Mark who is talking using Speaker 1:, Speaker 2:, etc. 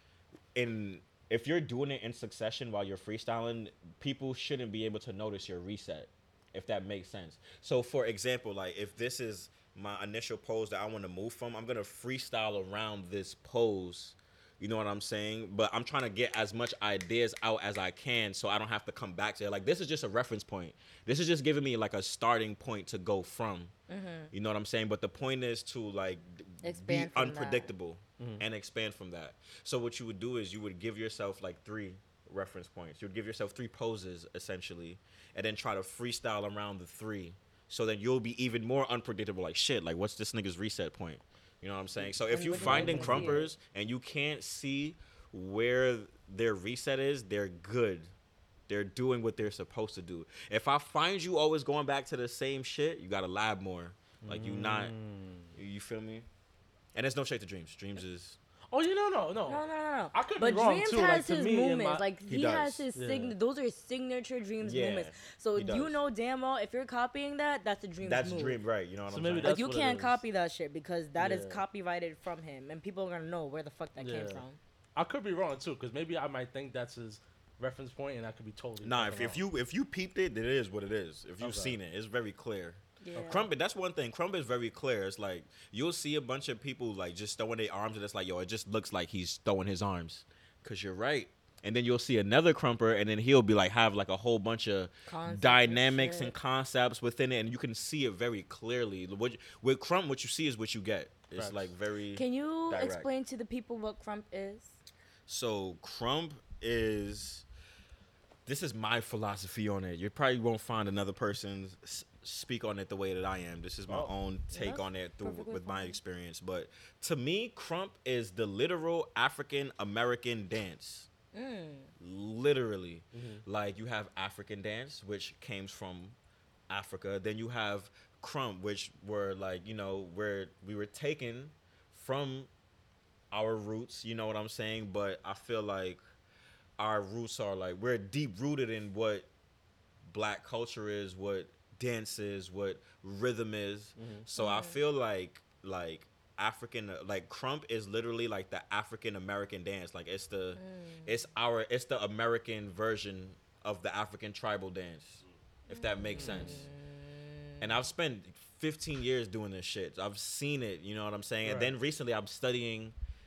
Speaker 1: in if you're doing it in succession while you're freestyling, people shouldn't be able to notice your reset, if that makes sense. So for example, like if this is my initial pose that I want to move from, I'm gonna freestyle around this pose. You know what I'm saying? But I'm trying to get as much ideas out as I can so I don't have to come back to it. Like this is just a reference point. This is just giving me like a starting point to go from. You know what I'm saying? But the point is to like
Speaker 2: Expand
Speaker 1: be
Speaker 2: from that.
Speaker 1: unpredictable and expand from that. So what you would do is you would give yourself like three reference points. You would give yourself three poses essentially, and then try to freestyle around the three. So then you'll be even more unpredictable. Like shit. Like what's this nigga's reset point? You know what I'm saying? So if you
Speaker 2: wouldn't
Speaker 1: finding
Speaker 2: even see it.
Speaker 1: krumpers and you can't see where their reset is, they're good. They're doing what they're supposed to do. If I find you always going back to the same shit, you gotta lab more. Like you not,
Speaker 3: Mm.
Speaker 1: you, you feel me? And there's no shade to dreams. Dreams is
Speaker 3: Oh, you know, no, no.
Speaker 2: No, no, no, no.
Speaker 3: I could be
Speaker 2: but
Speaker 3: wrong,
Speaker 2: Dreams
Speaker 3: too, like,
Speaker 2: has
Speaker 3: to
Speaker 2: his
Speaker 3: me, in
Speaker 2: movements.
Speaker 3: my-
Speaker 2: like
Speaker 1: He
Speaker 2: he, has his
Speaker 3: Yeah.
Speaker 2: sign. Those are his signature Dreams
Speaker 1: Yeah,
Speaker 2: movements. So you know damn well if you're copying that, that's a Dreams
Speaker 1: That's
Speaker 2: move.
Speaker 1: dream, right? You know what
Speaker 3: So
Speaker 1: I'm
Speaker 3: maybe
Speaker 1: saying?
Speaker 2: Like you can't copy that shit because that is
Speaker 3: Yeah.
Speaker 2: copyrighted from him, and people are gonna know where the fuck that came from.
Speaker 3: I could be wrong too, because maybe I might think that's his reference point, and I could be totally. Wrong.
Speaker 1: Nah,
Speaker 3: fucking
Speaker 1: if, if you if you peeped it, it is what it is. If you've
Speaker 3: Okay.
Speaker 1: seen it, it's very clear.
Speaker 2: Yeah.
Speaker 1: Uh, Krump, that's one thing. Krump is very clear. It's like you'll see a bunch of people like just throwing their arms, and it's like, yo, it just looks like he's throwing his arms. Cause you're right. And then you'll see another krumper, and then he'll be like have like a whole bunch of
Speaker 2: Concepts and
Speaker 1: dynamics and concepts within it, and you can see it very clearly. What with Krump, what you see is what you get. It's
Speaker 3: Facts.
Speaker 1: like very.
Speaker 2: Can you
Speaker 1: direct.
Speaker 2: explain to the people what Krump is?
Speaker 1: So Krump is. This is my philosophy on it. You probably won't find another person s- speak on it the way that I am. This is my
Speaker 3: Oh.
Speaker 1: own take on it through with my
Speaker 2: fine.
Speaker 1: experience. But to me, Krump is the literal African American dance.
Speaker 2: Mm.
Speaker 1: Literally, like you have African dance, which came from Africa. Then you have Krump, which were like you know where we were taken from our roots. You know what I'm saying? But I feel like our roots are like we're deep rooted in what black culture is, what dance is, what rhythm is. Mm-hmm. So I mm-hmm. feel like like African like krump is literally like the African American dance. Like it's the mm. it's our it's the American version of the African tribal dance. If that makes sense. And I've spent 15 years doing this shit. I've seen it, you know what I'm saying? And then recently I'm studying